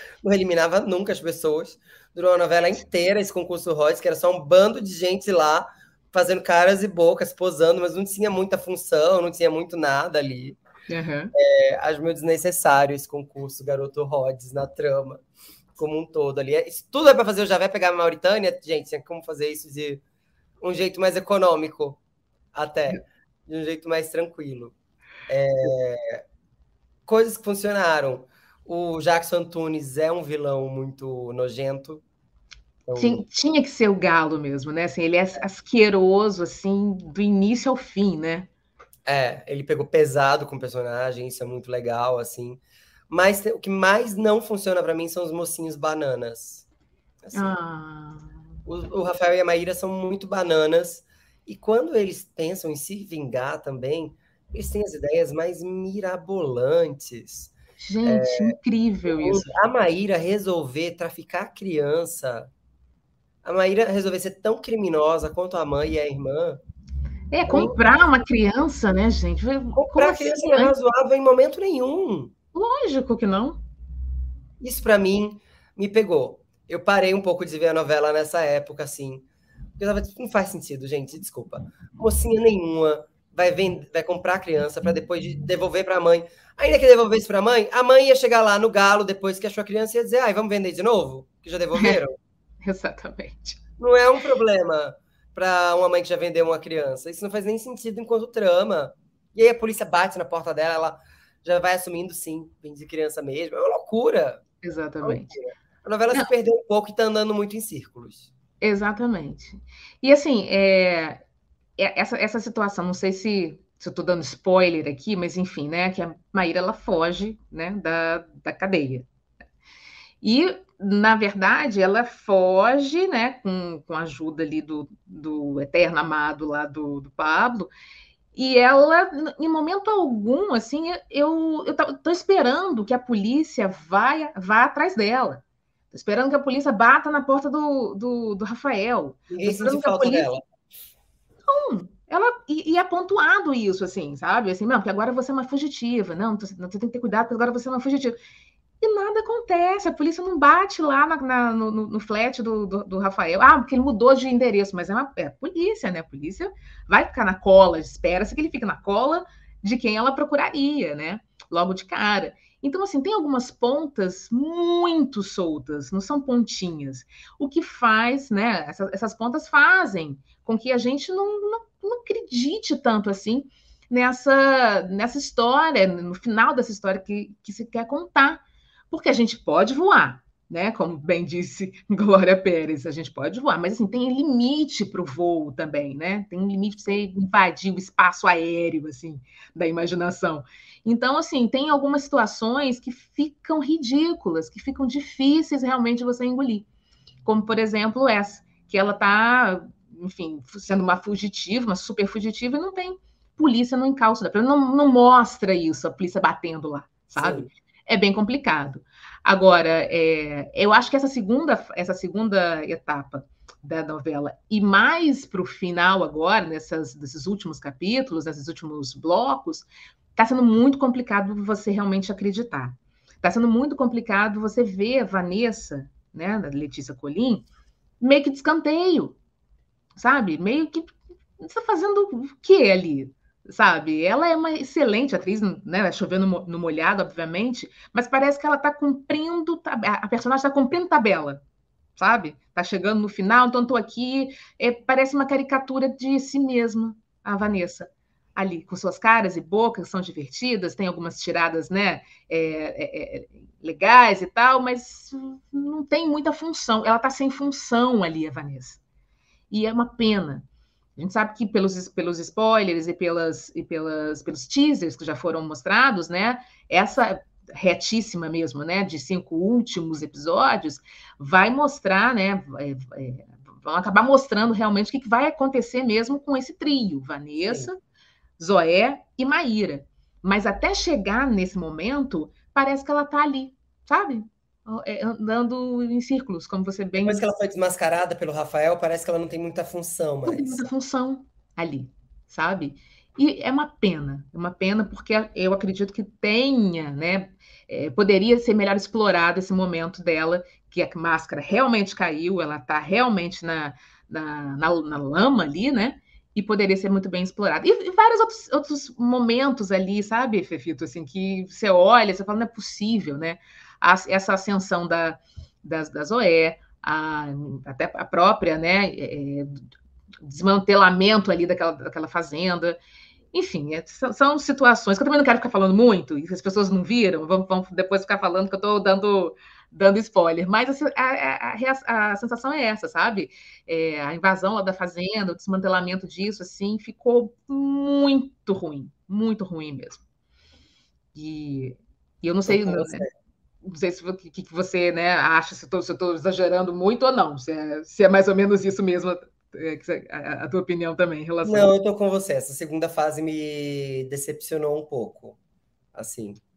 não eliminava nunca as pessoas. Durou a novela inteira esse concurso Rhodes, que era só um bando de gente lá fazendo caras e bocas, posando, mas não tinha muita função, não tinha muito nada ali. Uhum. É, acho meio desnecessário esse concurso Garoto Rhodes na trama como um todo ali. Isso tudo é para fazer o Javé pegar a Mauritânia, gente, tem como fazer isso de um jeito mais econômico, até, de um jeito mais tranquilo. É... Coisas que funcionaram. O Jackson Antunes é um vilão muito nojento. Então... Sim, tinha que ser o galo mesmo, né? Assim, ele é asqueroso, assim, do início ao fim, né? É, ele pegou pesado com o personagem, isso é muito legal, assim. Mas o que mais não funciona para mim são os mocinhos bananas. Assim, ah. o, o, Rafael e a Maíra são muito bananas. E quando eles pensam em se vingar também, eles têm as ideias mais mirabolantes. Gente, é, incrível isso. A Maíra resolver traficar criança. A Maíra resolver ser tão criminosa quanto a mãe e a irmã. É, comprar uma criança, né, gente? Comprar Como criança assim, não é razoável em momento nenhum. Lógico que não. Isso para mim me pegou. Eu parei um pouco de ver a novela nessa época, assim. Porque eu tava, não faz sentido, gente, desculpa. Mocinha nenhuma vai, vender, vai comprar a criança para depois de devolver para a mãe. Ainda que devolvesse para a mãe, a mãe ia chegar lá no galo depois que achou a criança e ia dizer: ai, vamos vender de novo? Que já devolveram? Exatamente. Não é um problema para uma mãe que já vendeu uma criança. Isso não faz nem sentido enquanto trama. E aí a polícia bate na porta dela, ela já vai assumindo, sim, vem de criança mesmo. É uma loucura. Exatamente. É uma loucura. A novela Não. se perdeu um pouco e está andando muito em círculos. Exatamente. E assim, é, é, essa, essa situação, não sei se, se eu estou dando spoiler aqui, mas enfim, né? Que a Maíra ela foge né, da, da cadeia. E, na verdade, ela foge, né, com, com a ajuda ali do, do eterno amado lá do, do Pablo, e ela, em momento algum, assim, eu estou esperando que a polícia vá, vá atrás dela. Estou esperando que a polícia bata na porta do, do, do Rafael. Ninguém sente falta polícia... dela. Não, ela, e, e, é pontuado isso, assim, sabe? Assim, não, porque agora você é uma fugitiva. Não, você tem que ter cuidado, porque agora você é uma fugitiva e nada acontece. A polícia não bate lá na, na, no, no, flat do, do, do, Rafael. Ah, porque ele mudou de endereço, mas é, uma, é a polícia, né? A polícia vai ficar na cola, espera-se que ele fique na cola de quem ela procuraria, né? Logo de cara. Então, assim, tem algumas pontas muito soltas, não são pontinhas. O que faz, né? Essas, essas pontas fazem com que a gente não, não, não acredite tanto assim nessa, nessa história, no final dessa história que, que se quer contar porque a gente pode voar, né? Como bem disse Glória Pérez, a gente pode voar, mas assim, tem limite para o voo também, né? Tem um limite para você invadir o espaço aéreo, assim, da imaginação. Então, assim, tem algumas situações que ficam ridículas, que ficam difíceis realmente você engolir. Como, por exemplo, essa, que ela está, enfim, sendo uma fugitiva, uma super fugitiva, e não tem polícia no encalço da não, não mostra isso, a polícia batendo lá, sabe? Sim é bem complicado. Agora, é, eu acho que essa segunda, essa segunda etapa da novela, e mais para o final agora, nessas, nesses últimos capítulos, nesses últimos blocos, está sendo muito complicado você realmente acreditar. Está sendo muito complicado você ver a Vanessa, né, da Letícia Colim, meio que de escanteio, sabe? Meio que está fazendo o que ali? Sabe? Ela é uma excelente atriz, né? Chovendo no molhado, obviamente, mas parece que ela está cumprindo, a personagem está cumprindo tabela, sabe? Está chegando no final, então estou aqui, é, parece uma caricatura de si mesma, a Vanessa. Ali, com suas caras e bocas, são divertidas, tem algumas tiradas, né, é, é, é legais e tal, mas não tem muita função. Ela está sem função ali, a Vanessa. E é uma pena, a gente sabe que pelos, pelos spoilers e, pelas, e pelas, pelos teasers que já foram mostrados, né? Essa retíssima mesmo, né? De cinco últimos episódios, vai mostrar, né? É, é, vão acabar mostrando realmente o que, vai acontecer mesmo com esse trio: Vanessa, Sim. Zoé e Maíra. Mas até chegar nesse momento, parece que ela está ali, sabe? É, andando em círculos, como você bem. Depois que ela foi desmascarada pelo Rafael, parece que ela não tem muita função mais. Não tem muita função ali, sabe? E é uma pena, é uma pena porque eu acredito que tenha, né? É, poderia ser melhor explorado esse momento dela, que a máscara realmente caiu, ela está realmente na, na, na, na, lama ali, né? E poderia ser muito bem explorado. E, e vários outros, outros momentos ali, sabe, Fefito, assim, que você olha, você fala, não é possível, né? A, essa ascensão da, das, da Zoé, a, até a própria, né, é, é, desmantelamento ali daquela, daquela fazenda. Enfim, é, são, são, situações que eu também não quero ficar falando muito, e se as pessoas não viram, vamos, vamos depois ficar falando que eu estou dando, dando spoiler. Mas a, a, a, a sensação é essa, sabe? É, a invasão lá da fazenda, o desmantelamento disso, assim, ficou muito ruim, muito ruim mesmo. E E eu não sei, não, não, sei se o que, que, você né, acha, se eu estou exagerando muito ou não, se é, se é mais ou menos isso mesmo, é, a, tua opinião também em relação. Não, eu estou com você. Essa segunda fase me decepcionou um pouco, assim.